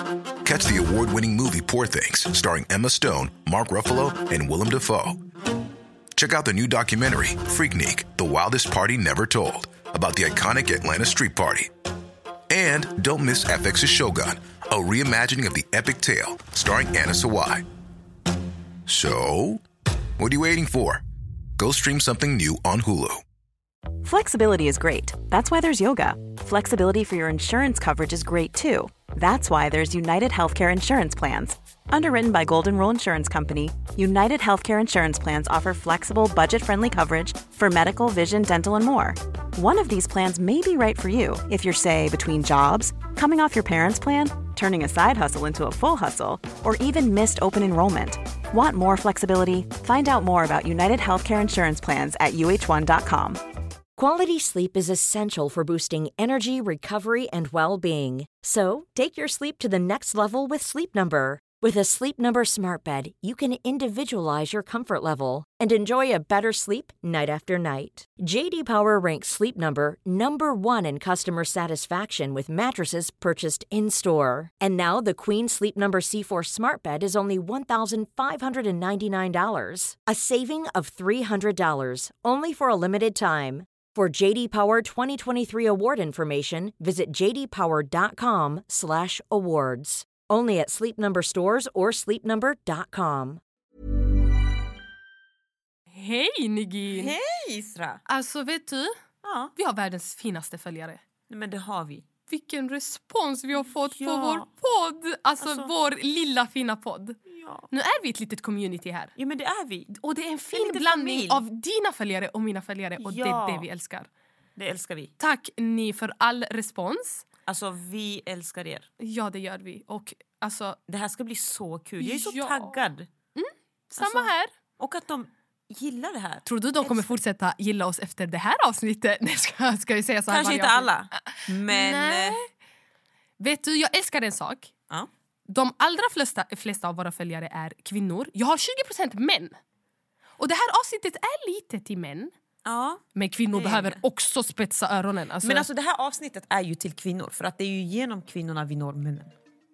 Catch the award winning movie Poor Things, starring Emma Stone, Mark Ruffalo, and Willem Dafoe. Check out the new documentary, Freaknik The Wildest Party Never Told, about the iconic Atlanta Street Party. And don't miss FX's Shogun, a reimagining of the epic tale, starring Anna Sawai. So, what are you waiting for? Go stream something new on Hulu. Flexibility is great. That's why there's yoga. Flexibility for your insurance coverage is great too. That's why there's United Healthcare Insurance Plans. Underwritten by Golden Rule Insurance Company, United Healthcare Insurance Plans offer flexible, budget friendly coverage for medical, vision, dental, and more. One of these plans may be right for you if you're, say, between jobs, coming off your parents' plan, turning a side hustle into a full hustle, or even missed open enrollment. Want more flexibility? Find out more about United Healthcare Insurance Plans at uh1.com. Quality sleep is essential for boosting energy, recovery, and well being. So, take your sleep to the next level with Sleep Number. With a Sleep Number smart bed, you can individualize your comfort level and enjoy a better sleep night after night. JD Power ranks Sleep Number number 1 in customer satisfaction with mattresses purchased in-store. And now the Queen Sleep Number C4 smart bed is only $1,599, a saving of $300 only for a limited time. For JD Power 2023 award information, visit jdpower.com/awards. Only at Sleep Number stores or sleepnumber.com. Hej Nigin! Hej Isra! Alltså vet du? Ja, Vi har världens finaste följare. nej, men det har vi. Vilken respons vi har fått på Ja. vår podd! Alltså, Alltså- vår lilla fina podd. Ja. Nu är vi ett litet community här. ja, men det är vi. Och det är en fin liten blandning familj. av dina följare och mina följare och det Ja. är det vi älskar. Det älskar vi. Tack ni för all respons. Alltså vi älskar er. Ja, det gör vi. Och alltså, Det här ska bli så kul. Jag är så Ja. taggad. samma Alltså- här. Och att de gillar det här. Tror du de kommer fortsätta gilla oss efter det här avsnittet? Nej, ska, ska vi säga så här Kanske varje inte avsnitt? alla. Men... Nej. eh, Vet du, jag älskar en sak. Ja. De allra flesta, flesta av våra följare är kvinnor. Jag har 20 män. Och det här avsnittet är lite till män. Ja. Men kvinnor Det är behöver det. också spetsa öronen. Alltså, Men alltså det här avsnittet är ju till kvinnor för att det är ju genom kvinnorna vi når männen.